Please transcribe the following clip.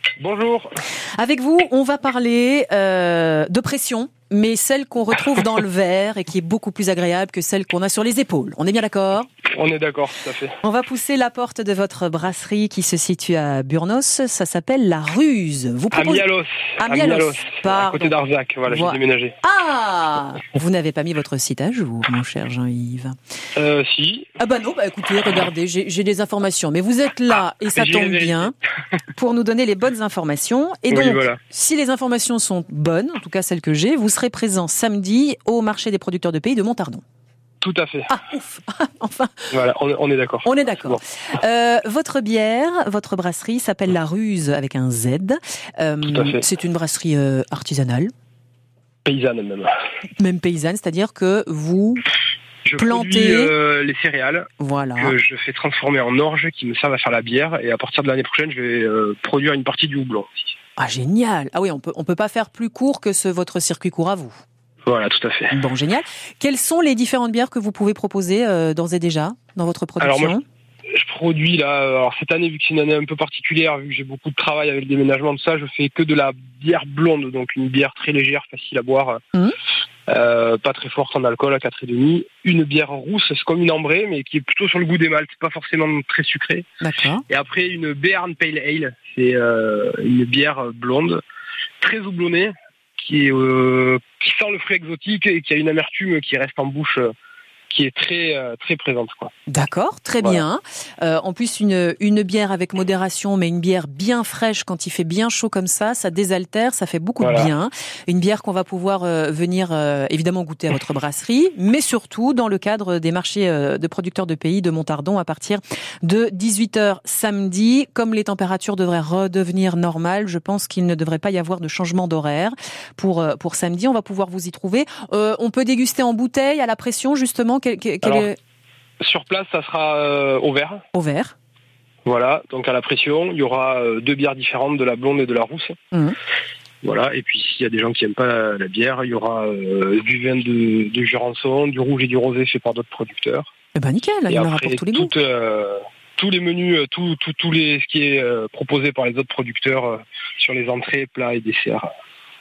Bonjour. Avec vous, on va parler euh, de pression, mais celle qu'on retrouve dans le verre et qui est beaucoup plus agréable que celle qu'on a sur les épaules. On est bien d'accord On est d'accord, tout à fait. On va pousser la porte de votre brasserie qui se situe à Burnos. Ça s'appelle La Ruse. Vous À Mialos. À Mialos, À pardon. côté d'Arzac, voilà, Voi- j'ai déménagé. Ah Vous n'avez pas mis votre site à jour, mon cher Jean-Yves. Euh, si. Ah bah non, bah écoutez, regardez, j'ai j'ai des informations. Mais vous êtes là, et ça j'ai tombe vérifié. bien, pour nous donner les bonnes informations. Et oui, donc, voilà. si les informations sont bonnes, en tout cas celles que j'ai, vous serez présent samedi au marché des producteurs de pays de Montardon. Tout à fait. Ah, ouf Enfin, Voilà, on, on est d'accord. on est d'accord. Euh, votre bière, votre brasserie s'appelle La Ruse avec un Z. Euh, Tout à fait. c'est une brasserie euh, artisanale, Paysanne même. même paysanne, c'est-à-dire que vous, Je Planté. Ah. produis euh, les céréales voilà. que je fais transformer en orge qui me servent à faire la bière et à partir de l'année prochaine, je vais euh, produire une partie du houblon. Ah génial Ah oui, on peut on peut pas faire plus court que ce votre circuit court à vous. Voilà, tout à fait. Bon génial. Quelles sont les différentes bières que vous pouvez proposer euh, d'ores et déjà dans votre Alors, production Je produis là, euh, alors cette année, vu que c'est une année un peu particulière, vu que j'ai beaucoup de travail avec le déménagement, de ça, je fais que de la bière blonde, donc une bière très légère, facile à boire, Mhm. euh, pas très forte en alcool, à 4,5. Une bière rousse, c'est comme une ambrée, mais qui est plutôt sur le goût des maltes, pas forcément très sucrée. D'accord. Et après, une Béarn Pale Ale, c'est euh, une bière blonde, très houblonnée, qui, est, euh, qui sent le fruit exotique et qui a une amertume qui reste en bouche, euh, qui est très, euh, très présente. Quoi. D'accord, très Voilà. bien. Euh, en plus, une, une bière avec modération, mais une bière bien fraîche quand il fait bien chaud comme ça, ça désaltère, ça fait beaucoup de Voilà. bien. Une bière qu'on va pouvoir euh, venir euh, évidemment goûter à votre brasserie, mais surtout dans le cadre des marchés euh, de producteurs de pays de Montardon à partir de 18h samedi. Comme les températures devraient redevenir normales, je pense qu'il ne devrait pas y avoir de changement d'horaire pour, euh, pour samedi. On va pouvoir vous y trouver. Euh, on peut déguster en bouteille, à la pression justement, quel, quel- quel Alors, est... Sur place, ça sera euh, au verre. au verre. Voilà, donc à la pression, il y aura euh, deux bières différentes, de la blonde et de la rousse. Mhm. Voilà, et puis s'il y a des gens qui n'aiment pas la, la bière, il y aura euh, du vin de, de Jurançon, du rouge et du rosé fait par d'autres producteurs. Eh ben nickel, il et y en aura après, pour tous les goûts. toutes, euh, tous les menus, euh, tout, tout, tous les, ce qui est euh, proposé par les autres producteurs euh, sur les entrées, plats et desserts.